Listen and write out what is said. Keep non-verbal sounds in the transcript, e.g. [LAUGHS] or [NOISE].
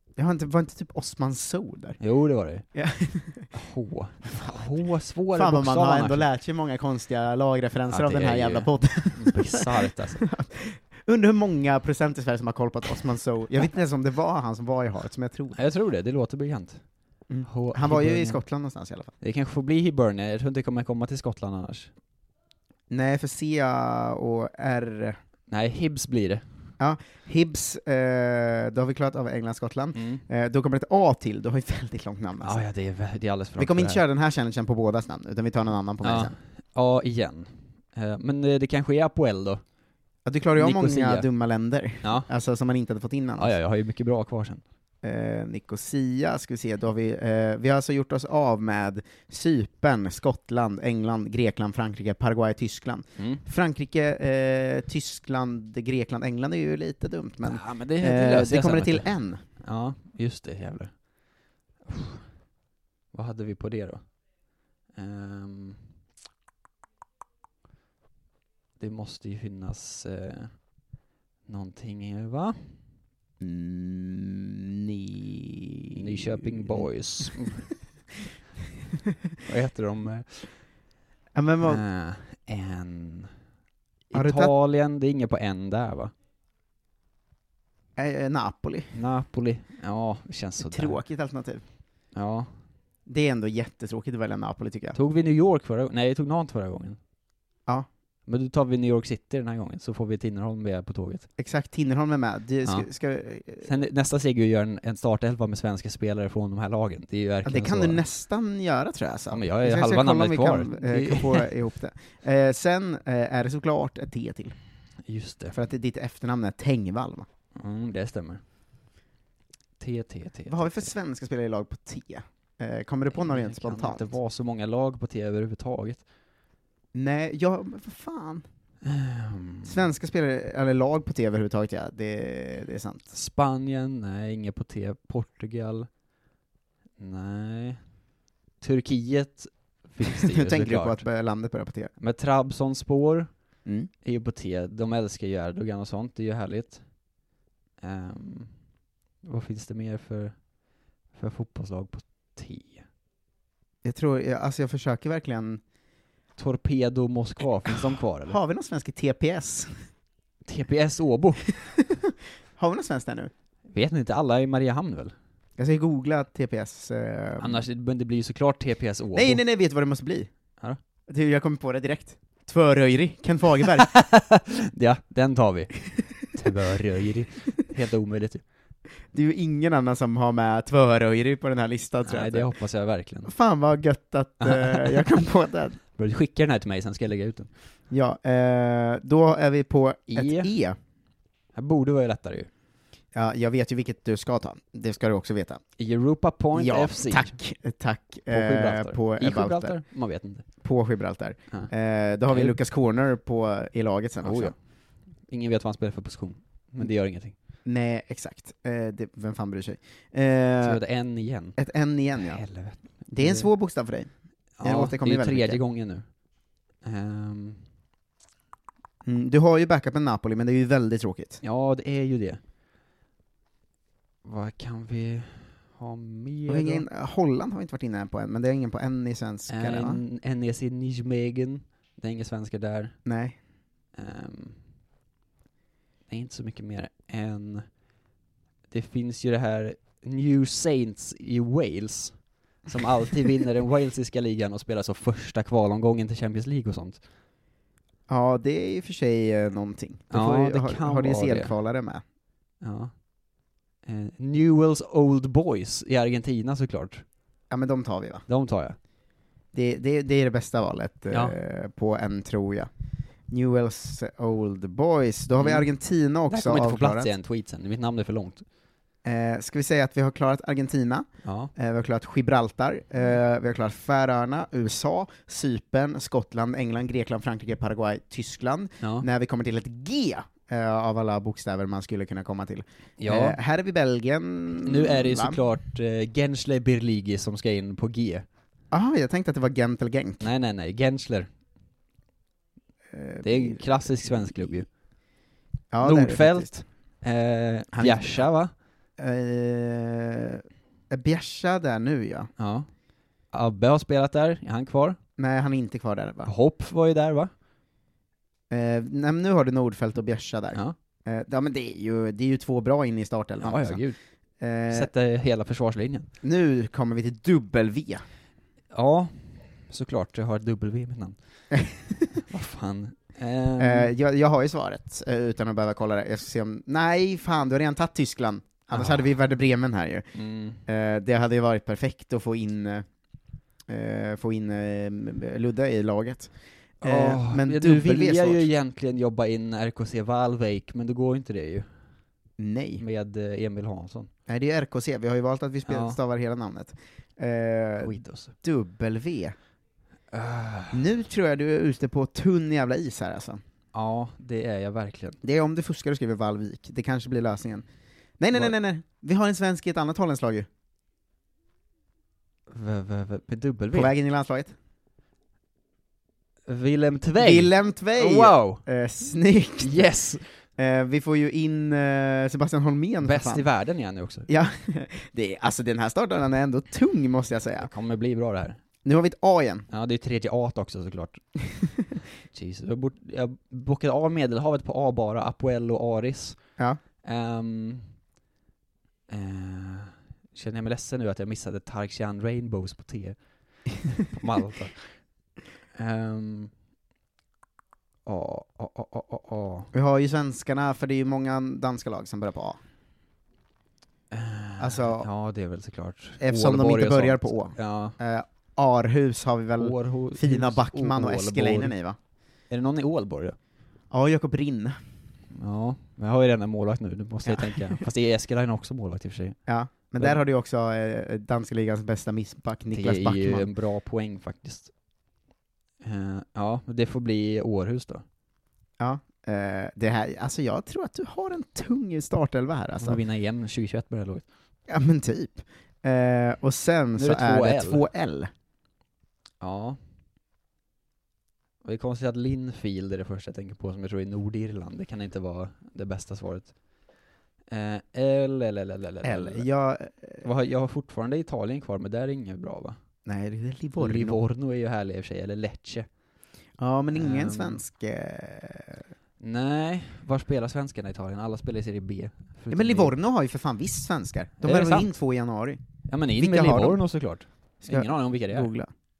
det har inte, var inte typ Osman So där? Jo, det var det Ja. H. H, svåra Fan vad man har bokstav ändå annars. lärt sig många konstiga lagreferenser Ja, av det den här är ju- jävla podden. Bisarrt [LAUGHS] alltså. Undrar hur många procent i Sverige som har koll på att Osman So, jag vet inte ens om det var han som var i Hearts, men jag tror det. Ja, Jag tror det, det låter bekant. Mm. H- Han var ju i Hibernian. Skottland någonstans i alla fall. Det kanske får bli Hibernia, jag tror inte det kommer komma till Skottland annars. Nej, för C och R. Nej, Hibs blir det. Hibs, eh, då har vi klarat av England, Skottland. Eh, då kommer ett A till, då har vi [LAUGHS] väldigt långt namn alltså. Ja, ja, det är, vä- det är alldeles för Vi långt kommer för inte det här. köra den här challengen på bådas namn, utan vi tar någon annan på mig sen. Ja, igen. Eh, Men eh, det kanske är Apoel då? Ja, du klarar ju av många Nicosia. dumma länder, Ja. alltså som man inte hade fått in Ja, annars. ja, jag har ju mycket bra kvar sen. Eh, Nicosia, ska vi se, då har vi, eh, vi har alltså gjort oss av med Cypern, Skottland, England, Grekland, Frankrike, Paraguay, Tyskland. Frankrike, eh, Tyskland, Grekland, England är ju lite dumt, men ja, men Ah, det, eh, det löser det jag kommer sen, det till vet du. en. Ja, just det, jävlar. Uff. Vad hade vi på det då? Ehm. det måste ju finnas eh, någonting, va? Mm, ny... Nyköping Boys. [LAUGHS] Vad heter de? Eh, Ja, men vad, en... Har du tagit- Italien, det är inget på en där va? eh, Napoli. Napoli, ja, det känns sådär. Tråkigt alternativ. Ja. Det är ändå jättetråkigt att välja Napoli tycker jag. Tog vi New York förra gången? Nej, vi tog Nantes förra gången. Ja. Men då tar vi New York City den här gången, så får vi Tinnerholm med på tåget. Exakt, Tinnerholm är med. Du, ska, Ja. ska, eh, Sen, nästa steg är ju att göra en, en startelva med svenska spelare från de här lagen. Det är ju ja, verkligen det kan så. du nästan göra tror jag. Sam. Ja, men jag har Vi ju ska- ska halva kolla om namnet kvar. vi Kan, eh, kan få ihop det. Eh, sen eh, är det såklart ett T till, Just det. för att ditt efternamn är Tengvall. va? Mm, det stämmer. T, T, T. Vad har vi för T, T. svenska spelare i lag på T? Eh, kommer du på någon rent Det kan spontant? inte vara så många lag på T överhuvudtaget. Nej, ja, men vad Mm. fan. Ehm, Svenska spelare, eller lag på T överhuvudtaget, ja. Det, det är sant. Spanien, nej, inget på T. Portugal, nej. Turkiet finns [LAUGHS] det ju nu tänker du på såklart. att eh, landet börjar på T. Med Trabzonspor Mm. är ju på T. De älskar ju Erdogan och sånt, det är ju härligt. Ehm, vad finns det mer för, för fotbollslag på T? Jag tror, jag, alltså jag försöker verkligen... Torpedo Moskva, finns de kvar eller? Har vi någon svensk i TPS? TPS Åbo? [LAUGHS] Har vi någon svensk där nu? Vet ni inte, alla är i Mariehamn väl? Jag ska googla TPS. Eh, Annars, det- men det blir ju såklart TPS Åbo. Nej, nej, nej, vet du vad det måste bli? Ja Du, jag kommer på det direkt. Tvöröjri, [LAUGHS] Ken Fagerberg. ja, den tar vi. Tvöröjri. Helt omöjligt. det är ju ingen annan som har med Tvöröjri på den här listan tror Nej, jag. det inte. hoppas jag verkligen. Fan vad gött att eh, [LAUGHS] jag kom på den. Börjar du Skicka den här till mig, sen ska jag lägga ut den. Ja, eh, då är vi på E. ett E. Det borde vara lättare ju. Ja, jag vet ju vilket du ska ta. Det ska du också veta. Europa Point ja, FC. tack, tack. På eh, Gibraltar. på I Gibraltar? Man vet inte. På Gibraltar. Ja. Eh, då har vi Kul. Lucas Corner på, i laget sen också. Mm. Oh, ja. Ingen vet vad han spelar för position. Men det gör ingenting. Nej, exakt. Eh, det, vem fan bryr sig? Så vi Eh, hade en igen. ett N igen ja. Helvete. Det är en svår bokstav för dig. Den Ja, det är återkommer ju väldigt tredje mycket. gången nu. Ehm, Mm, du har ju backupen Napoli, men det är ju väldigt tråkigt. ja, det är ju det. Vad kan vi ha mer? Och vi har då? ingen, Holland har vi inte varit inne på än, men det är ingen på N i svenska, eller va? En- NEC Nijmegen, det är inga svenskar där. Nej. Ehm, det är inte så mycket mer än... Det finns ju det här New Saints i Wales, som alltid vinner den walesiska ligan och spelar så första kvalomgången till Champions League och sånt. Ja, det är i och för sig eh, någonting. Då Ja, får vi, det har, kan har din vara det. CL-kvalare med. Ja. Eh, Newells Old Boys i Argentina såklart. Ja, men de tar vi va? De tar jag. Det, det, det är det bästa valet eh, Ja. på en, tror jag. Newells Old Boys. Då har vi Mm. Argentina Det här också kommer inte få plats avklarat. i en tweet sen, mitt namn är för långt. Eh, ska vi säga att vi har klarat Argentina, Ja. eh, vi har klarat Gibraltar, eh, vi har klarat Färöarna, USA, Cypern, Skottland, England, Grekland, Frankrike, Paraguay, Tyskland. Ja. När vi kommer till ett G eh, av alla bokstäver man skulle kunna komma till. ja. Eh, här är vi Belgien. Nu är det ju va? såklart eh, Gensler Birligi som ska in på G. Jaha, jag tänkte att det var Gent eller Genk. Nej, nej, nej, Gensler. Eh, Det är en klassisk svensk klubb ju. ja, det är det Nordfeldt. faktiskt. Eh, Han- Bjärsa, va? Eh, är Bjärsa där nu ja. Ja. Abbe har spelat där, är han kvar? Nej, han är inte kvar där va? Hopp var ju där, va? Eh, nej, men nu har du Nordfeldt och Bjärsa där. Ja, Eh, ja men det är, ju, det är ju två bra in i startelvan. ja, ja också. gud. eh, Sätter hela försvarslinjen. nu kommer vi till W. Eh, Ja, såklart, jag har ett W i mitt [LAUGHS] namn. Vad fan. Ehm, Eh, jag, jag har ju svaret, eh, utan att behöva kolla det. Jag ska se om... Nej, fan, du har redan tagit Tyskland. Annars Ah. hade vi Werder Bremen här ju. mm, Eh, det hade ju varit perfekt att få in, eh, eh, få in eh, Ludde i laget. eh, åh, men ja, dubbel nu är vill jag svårt. ju egentligen jobba in RKC Valveik, men då går ju inte det ju, Nej. med eh, Emil Hansson. Nej, det är ju RKC, vi har ju valt att vi spel- Ja. stavar hela namnet. Eh, Skit alltså. oss. W. Ah, Nu tror jag du är ute på tunn jävla is här alltså. ja, det är jag verkligen. Det är om du fuskar och skriver Valvik, det kanske blir lösningen. Nej, nej, nej, Vad- nej, nej. vi har en svensk i ett annat holländskt lag ju, V- v- v- med W? på väg in i landslaget. Willem Tvei! Willem Tvei! Oh, [LAUGHS] Wow! Eh, snyggt! Yes! Eh, vi får ju in eh, Sebastian Holmén för Bäst i fan. världen igen nu också. Ja, det är, alltså den här starten är ändå tung måste jag Det säga. kommer bli bra det här. Nu har vi ett A igen. Ja, det är tredje A också [LAUGHS] såklart. Jesus. Jag, bort, jag bockade av Medelhavet på A bara, Apoel och Aris. Ja. Ehm, eh, känner jag mig ledsen nu att jag missade Tarxian Rainbows på T. på [LAUGHS] Malta. Ehm, A, A, A, A, A, A. Vi har ju svenskarna, för det är ju många danska lag som börjar på A. Eh, Alltså- ja, det är väl såklart. Eftersom de Ålborg inte och börjar sånt. på Å. Ja. Eh, Arhus har vi väl Århus- fina Backman och Ålborg. Eskelinen i va? Är det någon i Ålborg? Ja, Jakob Rinne. [LAUGHS] Ja, men jag har ju redan en målvakt nu, nu måste jag tänka. Fast det är Eskelainen också målvakt i och för sig. Ja. Men där har du ju också eh, danska ligans bästa missback, Niklas det är ju Backman. en bra poäng faktiskt. Eh, ja, det får bli Århus då. Eh, det här, alltså jag tror att du har en tung startelva här Alltså. alltså. vinna EM 2021 på det här laget. Ja men typ. Eh, och sen Nu är så det är det 2L. 2L. Ja. Och det är konstigt att Linfield är det första jag tänker på som jag tror är Nordirland, det kan inte vara det bästa svaret. Eh, L, L, L, L, L, L. Jag, Vad har- Jag har fortfarande Italien kvar, men där är inget bra va? nej, det är Livorno. Livorno är ju härlig i och för sig, eller Lecce. Ja, men ingen Ehm. svensk. Eh, Nej, var spelar svenskarna i Italien? Alla spelar i Serie B. ja, förutom men i- Livorno har ju för fan visst svenskar. Är De det värvade sant? in två i januari. Ja men in Vilka med har de? Livorno såklart. Ska Ingen aning om vilka det jag är. googla?